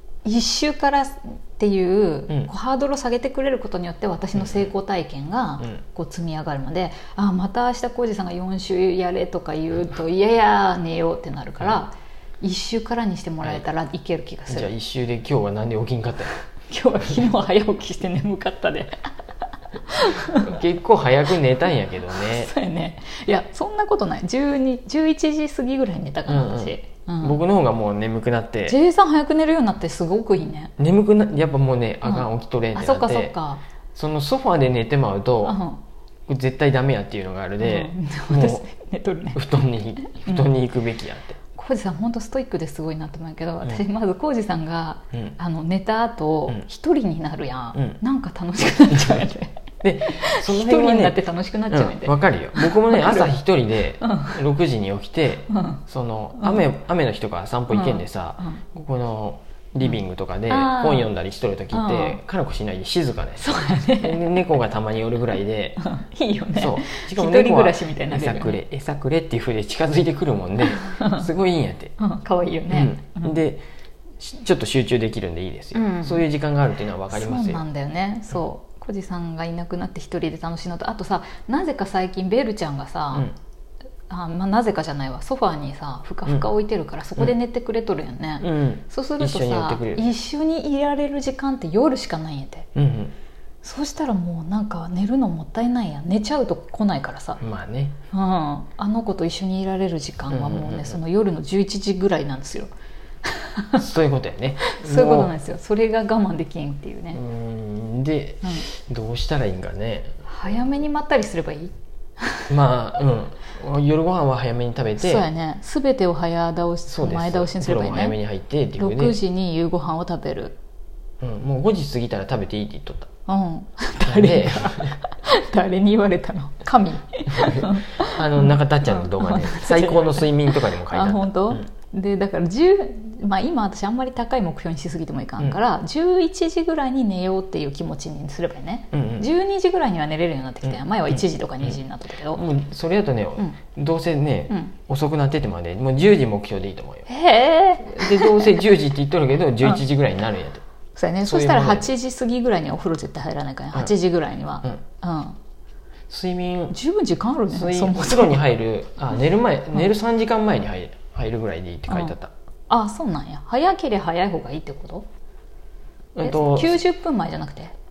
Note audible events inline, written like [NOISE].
1周からっていう、うんこうハードルを下げてくれることによって私の成功体験がうんこう積み上がるので、ああまた明日浩二さんが4周やれとか言うと、いやいや寝ようってなるから、1周からにしてもらえたらいける気がすじる、ゃあ1週で今日はなんで起きんかった今日は昨日早起きして眠かったでの [LAUGHS] 結構早く寝たんやけどね、そうやねいやそんなことない12 11時過ぎぐらいに寝たかなうんうん私、うん僕の方がもう眠くなってジェイさん早く寝るようになってすごくいいね眠くなやっぱもうねあかうんん起きとれんっあてそなっって、かそっかそのソファーで寝てまううとん絶対ダメやっていうのがあるで、うん [LAUGHS] 私も寝とるねう布団 [LAUGHS] に布団に行くべきやって、浩二さん本当ストイックですごいなと思うけどん私まず浩二さんが、うんあの寝た後うん一、人になるやん、うんなんか楽しくなっちゃうやんねで [LAUGHS] その一辺人はになっねて楽しくなっちゃうやんね、わかるよ僕もねわかる朝一人でうん6時に起きて、うんそのうん雨,、雨の日とか散歩行けんでうんうんさ、ここのリビングとかでうんあー本読んだりしとる時って、うかなこしないで静かねそうやねで猫がたまにおるぐらいでいいよねそう一人暮らしみたいになるよ餌ねくれ餌くれっていうふうで近づいてくるもんですごいいいんやって、うん、かわいいよね、ううんん、でしちょっと集中できるんでいいですよ、うんそういう時間があるっていうのは分かりますそうなよんだよねそう小路さんがいなくなって一人で楽しいのとあとさなぜか最近ベルちゃんがさ、うんあまあ、なぜかじゃないわソファーにさふかふか置いてるから、そこで寝てくれとるよね、うんそうすると一緒にやってさくれる一緒にいられる時間って夜しかないんやてうんそうしたらもうなんか寝るのもったいないやん寝ちゃうと来ないからさ、うんまあねうん、あの子と一緒にいられる時間はもうね、うんうんうんその夜の11時ぐらいなんですよそういうことやね [LAUGHS] そういうことなんいですよそれが我慢できんっていうね、んでうんどうしたらいいんかね早めにまったりすればいいまあうん夜ご飯は早めに食べそうてやね全てを早倒しそうです前倒しにすればいいお風呂も早めねに入ってっていうね6時に夕ご飯を食べるうん、もう5時過ぎたら食べていいって言っとったうんなん誰がで [LAUGHS] 誰に言われたの神あ [LAUGHS] の中田ちゃんの動画で、うん最高の睡眠とかにも書いてあっあた本当、うんでだから10、まあ、今私あんまり高い目標にしすぎてもいかんから、11時ぐらいに寝ようっていう気持ちにすればいいね、うんうん12時ぐらいには寝れるようになってきたよ、うん前は1時とか2時になってたけど、もうそれだとね、どうせね、うん遅くなっててまでもう10時目標でいいと思うよへえでどうせ10時って言っとるけど11時ぐらいになるんやと、そうやねそそういうしたらもので8時過ぎぐらいにはお風呂絶対入らないからね、うん8時ぐらいにはう、ん、うん睡眠十分時間あるね睡そおも風そ呂もに入るあ寝る前ん寝る3時間前に入る入るぐらいでいいって書いてあった、あそうなんや早ければ早い方がいいってこと、えっと、 90分前じゃなくて